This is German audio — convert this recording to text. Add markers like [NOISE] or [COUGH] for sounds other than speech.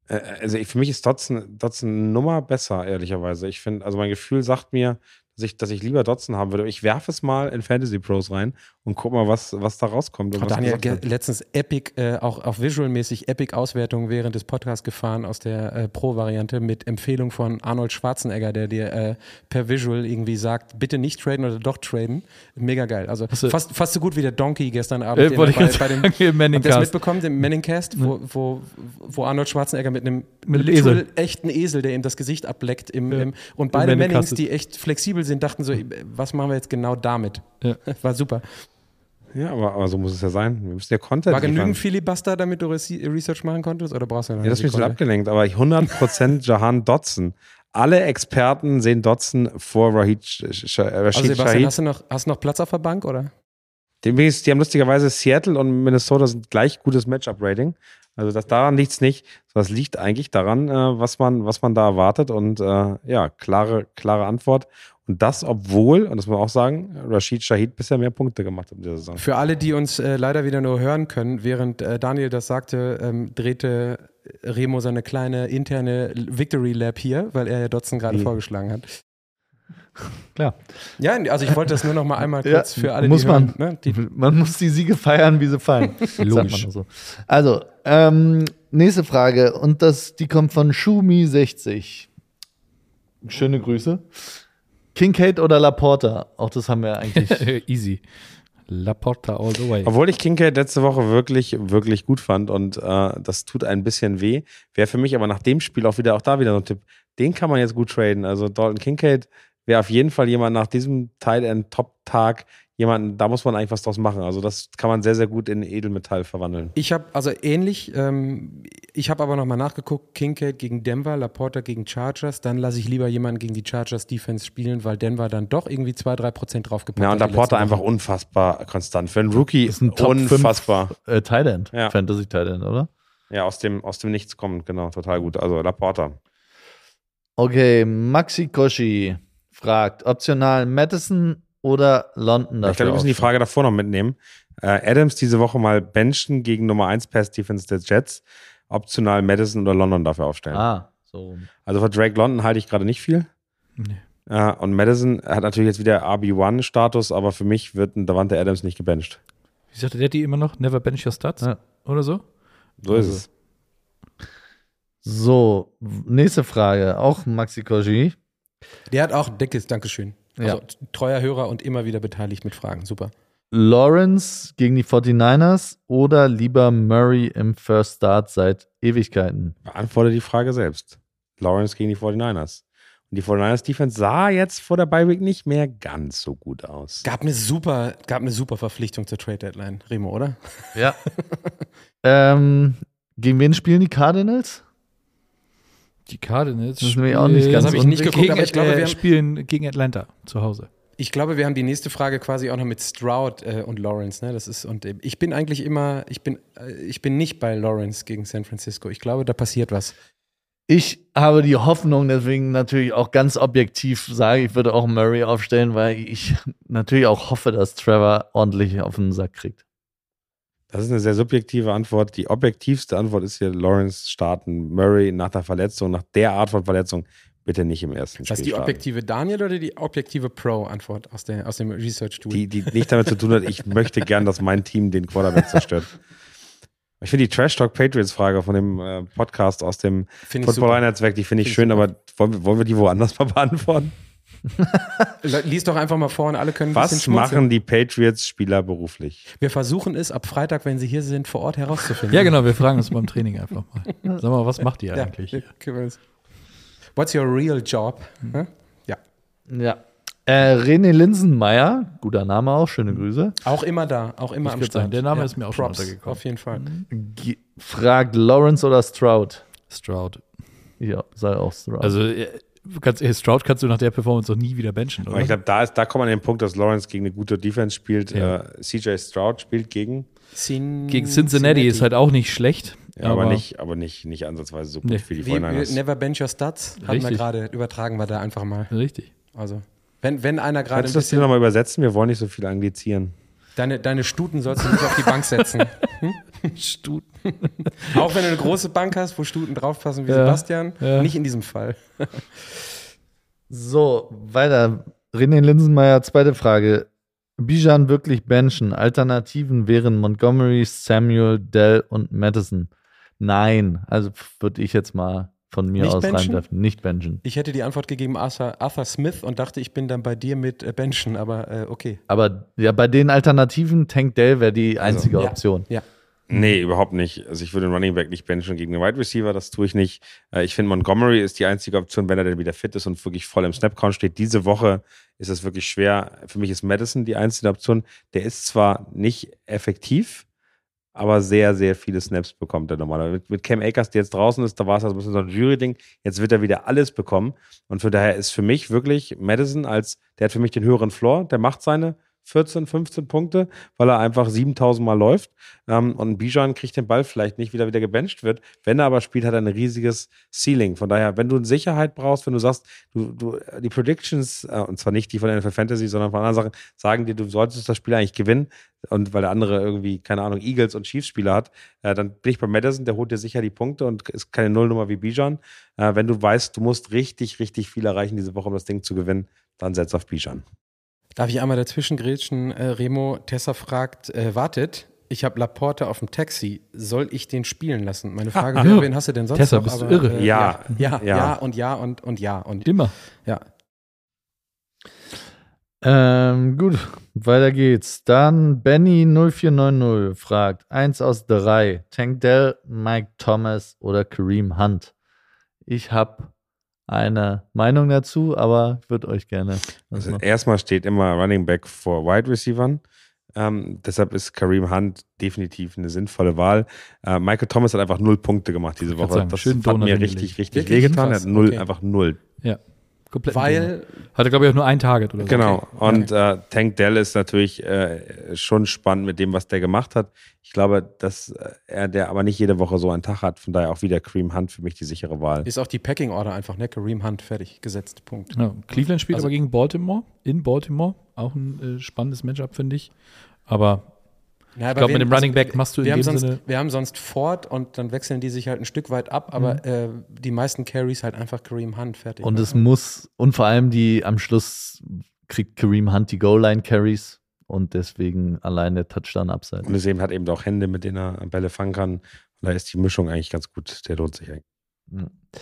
Äh, Also ich, für mich ist Dotson, Dotson eine Nummer besser, ehrlicherweise. Ich finde, also mein Gefühl sagt mir, dass ich, dass ich lieber Dotson haben würde. Ich werfe es mal in Fantasy Pros rein und guck mal, was, was da rauskommt. und Hat was Daniel wird. letztens Epic, äh, auch, auch visualmäßig Epic-Auswertungen während des Podcasts gefahren aus der äh, Pro-Variante mit Empfehlung von Arnold Schwarzenegger, der dir äh, per Visual irgendwie sagt, bitte nicht traden oder doch traden. Mega geil. Also fast, fast so gut wie der Donkey gestern Abend Äh, wollte ich bei, gerade bei dem sagen, Manning das Cast. mitbekommen, im Manningcast, wo, wo, wo Arnold Schwarzenegger mit einem Mit Esel. echten Esel, der ihm das Gesicht ableckt, im, Ja. im, und beide Manning Mannings, die echt flexibel sind, dachten so, was machen wir jetzt genau damit? Ja. [LAUGHS] War super. Ja, aber, aber so muss es ja sein. Wir müssen ja Content War genügend Filibuster, damit du Research machen konntest, oder brauchst du noch Ja, das ist mich so abgelenkt, aber ich 100% [LAUGHS] Jahan Dotson. Alle Experten sehen Dotson vor Rashid, Sh Sh Also Rashid Sebastian, Shahid. hast du, noch, hast du noch Platz auf der Bank, oder? Die, wenigstens- die haben lustigerweise Seattle und Minnesota sind gleich gutes Matchup-Rating. Also das, daran liegt es nicht. Das liegt eigentlich daran, äh, was, man, was man da erwartet. Und äh, ja, klare, klare Antwort. Und das, obwohl, und das muss man auch sagen, Rashid Shahid bisher mehr Punkte gemacht hat in dieser Saison. Für alle, die uns äh, leider wieder nur hören können, während äh, Daniel das sagte, ähm, drehte Remo seine kleine interne Victory Lab hier, weil er ja Dotson gerade Wie? vorgeschlagen hat. Klar. Ja, also ich wollte das nur noch mal einmal [LAUGHS] Ja, kurz für alle, muss die man. hören. Ne, die, [LAUGHS] Man muss die Siege feiern, wie sie fallen. [LAUGHS] Logisch. So. Also, ähm, nächste Frage. Und das, die kommt von Schumi60. Schöne Grüße. Kincaid oder Laporta? Auch das haben wir eigentlich. [LAUGHS] Easy. Laporta all the way. Obwohl ich Kincaid letzte Woche wirklich, wirklich gut fand und äh, das tut ein bisschen weh. Wäre für mich aber nach dem Spiel auch wieder, auch da wieder so ein Tipp. Den kann man jetzt gut traden. Also Dalton Kincaid wäre auf jeden Fall jemand nach diesem Tight-End-Top-Tag, jemanden, da muss man eigentlich was draus machen. Also das kann man sehr, sehr gut in Edelmetall verwandeln. ich habe also ähnlich, ähm, ich habe aber noch mal nachgeguckt, Kincaid gegen Denver, Laporta gegen Chargers, dann lasse ich lieber jemanden gegen die Chargers Defense spielen, weil Denver dann doch irgendwie 2-3 Prozent draufgepackt Ja, und hat. Laporta einfach Woche. unfassbar konstant. Für einen Rookie ist ein Top unfassbar. 5 äh, End. Ja. Fantasy End, oder? Ja, aus dem, aus dem Nichts kommt, genau, total gut. Also Laporta. Okay, Maxi Koshi fragt, optional Madison oder London Ich glaube, wir müssen die? Frage davor noch mitnehmen. Äh, Adams diese Woche mal benchen gegen Nummer 1 Pass Defense der Jets. Optional Madison oder London dafür aufstellen. Ah, so. Also für Drake London halte ich gerade nicht viel. Nee. Äh, und Madison hat natürlich jetzt wieder RB1-Status, aber für mich wird ein Davante Adams nicht gebencht. Wie sagte der die immer noch? Never bench your stats? Ja. Oder so? So ist es. So, nächste Frage, auch Maxi Koshi. Der hat auch ein dickes Dankeschön. Also Ja. treuer Hörer und immer wieder beteiligt mit Fragen. Super. Lawrence gegen die 49ers oder lieber Murray im First Start seit Ewigkeiten? Beantworte die Frage selbst. Lawrence gegen die 49ers. Und die 49ers Defense sah jetzt vor der Bye Week nicht mehr ganz so gut aus. Gab eine super, gab eine super Verpflichtung zur Trade Deadline, Remo, oder? Ja. [LAUGHS] ähm, gegen wen spielen die Cardinals? Die Cardinals Das mir auch nicht ganz Das habe ich nicht geguckt, gegen, aber ich glaube, äh, wir haben, spielen gegen Atlanta zu Hause. ich glaube, wir haben die nächste Frage quasi auch noch mit Stroud äh, und Lawrence. Ne? Das ist, und äh, ich bin eigentlich immer, ich bin, äh, ich bin nicht bei Lawrence gegen San Francisco. Ich glaube, da passiert was. Ich habe die Hoffnung, deswegen natürlich auch ganz objektiv sage, ich würde auch Murray aufstellen, weil ich natürlich auch hoffe, dass Trevor ordentlich auf den Sack kriegt. Das ist eine sehr subjektive Antwort. Die objektivste Antwort ist hier Lawrence starten. Murray nach der Verletzung, nach der Art von Verletzung, bitte nicht im ersten Ist das Spiel die objektive Daniel oder die objektive Pro-Antwort aus, der, aus dem Research-Tool? Die, die nicht damit zu tun hat, ich möchte gern, dass mein Team den Quarterback zerstört. Ich finde die Trash Talk Patriots Frage von dem äh, Podcast aus dem ich Football. Einheitswerk, die finde ich Finde ich schön, aber wollen wir, wollen wir die woanders mal beantworten? Lies doch einfach mal vor und alle können ein bisschen Was schmunzeln. machen die Patriots-Spieler beruflich? Wir versuchen es ab Freitag, wenn sie hier sind, vor Ort herauszufinden. Ja, genau, wir fragen uns beim Training einfach mal. Sag mal, was macht ihr Ja, eigentlich? es- What's your real job? Hm? Ja. Ja. Äh, René Linsenmeier, guter Name auch, schöne Grüße, Auch immer da, auch immer Ich am würd sagen, Start. der Name ja. ist mir auch schon Props, untergekommen. Auf jeden Fall. G fragt Lawrence oder Stroud. Stroud. Ja, sei auch Stroud. Also, kannst, äh, Stroud kannst du nach der Performance doch nie wieder benchen, Aber oder? ich glaube, da, ist- da kommt man an den Punkt, dass Lawrence gegen eine gute Defense spielt. Ja. Äh, CJ Stroud spielt gegen, Cin Gegen Cincinnati ist halt auch nicht schlecht. ja, aber, nicht, aber nicht, nicht ansatzweise so gut Nee. wie die 49ers. Never Bench Your Stats hatten wir gerade, übertragen wir da einfach mal. Richtig. Also, wenn, wenn einer gerade ein Kannst du das hier nochmal übersetzen? Wir wollen nicht so viel anglizieren. Deine, deine Stuten sollst du nicht auf die Bank setzen. [LAUGHS] [LAUGHS] Stuten. Auch wenn du eine große Bank hast, wo Stuten draufpassen wie Ja, Sebastian. ja. Nicht in diesem Fall. so, weiter. René Linsenmeier, zweite Frage. Bijan wirklich benchen? Alternativen wären Montgomery, Samuel, Dell und Madison. Nein, also würde ich jetzt mal von mir Nicht aus benchen? reinwerfen. Nicht benchen. Ich hätte die Antwort gegeben Arthur, Arthur Smith und dachte, ich bin dann bei dir mit äh, Benchen, aber äh, okay. Aber ja, bei den Alternativen, Tank Dell wäre die einzige Also, ja. Option. Ja. Nee, überhaupt nicht. Also ich würde den Running Back nicht benchen gegen den Wide Receiver, das tue ich nicht. Äh, Ich finde, Montgomery ist die einzige Option, wenn er dann wieder fit ist und wirklich voll im Snapcount steht. Diese Woche ist es wirklich schwer. Für mich ist Madison die einzige Option. Der ist zwar nicht effektiv, aber sehr, sehr viele Snaps bekommt er normalerweise. Mit, mit Cam Akers, der jetzt draußen ist, da war es also ein bisschen so ein Jury-Ding. Jetzt wird er wieder alles bekommen. Und von daher ist für mich wirklich Madison als, der hat für mich den höheren Floor, der macht seine 14, 15 Punkte, weil er einfach 7000 Mal läuft. Ähm, und Bijan kriegt den Ball vielleicht nicht wieder wieder gebencht wird. Wenn er aber spielt, hat er ein riesiges Ceiling. Von daher, wenn du Sicherheit brauchst, wenn du sagst, du, du die Predictions, äh, und zwar nicht die von NFL Fantasy, sondern von anderen Sachen, sagen dir, du solltest das Spiel eigentlich gewinnen. Und weil der andere irgendwie, keine Ahnung, Eagles und Chiefs Spieler hat, äh, dann bin ich bei Madison, der holt dir sicher die Punkte und ist keine Nullnummer wie Bijan. Äh, wenn du weißt, du musst richtig, richtig viel erreichen diese Woche, um das Ding zu gewinnen, dann setz auf Bijan. Darf ich einmal dazwischen grätschen? Äh, Remo, Tessa fragt, äh, wartet, ich habe Laporte auf dem Taxi. Soll ich den spielen lassen? Meine Frage wäre, wen hast du denn sonst Tessa, noch? bist du Aber, irre? Äh, Ja. ja, ja, Ja. ja und ja und, und ja und Immer. ja. Ähm, gut, weiter geht's. Dann Benny0490 fragt: Eins aus drei. Tank Dell, Mike Thomas oder Kareem Hunt? Ich habe eine Meinung dazu, aber ich würde euch gerne. Also erstmal steht immer Running Back vor Wide Receivern. Ähm, deshalb ist Kareem Hunt definitiv eine sinnvolle Wahl. Äh, Michael Thomas hat einfach null Punkte gemacht diese Woche. sagen, das schön hat mir richtig, richtig wehgetan. Er hat null, okay. einfach null. Ja. Komplett. Weil, Hatte, glaube ich, auch nur ein Target oder so. Genau. Und äh, Tank Dell ist natürlich äh, schon spannend mit dem, was der gemacht hat. Ich glaube, dass äh, er der aber nicht jede Woche so einen Tag hat. Von daher auch wieder Kareem Hunt für mich die sichere Wahl. ist auch die Packing Order einfach, ne? Kareem Hunt, fertig, gesetzt, Punkt. Ja, Cleveland spielt Also- aber gegen Baltimore, in Baltimore. Auch ein äh, spannendes Matchup, finde ich. Aber Ja, ich glaube, mit dem Running Back machst du in wir haben, dem sonst, Sinne. wir haben sonst Ford und dann wechseln die sich halt ein Stück weit ab, aber Mhm. äh, die meisten Carries halt einfach Kareem Hunt, fertig. Und es muss, und vor allem die am Schluss kriegt Kareem Hunt die Goal-Line-Carries und deswegen allein der Touchdown-Upside. Und es eben hat eben auch Hände, mit denen er Bälle fangen kann. Und da ist die Mischung eigentlich ganz gut. Der lohnt sich eigentlich.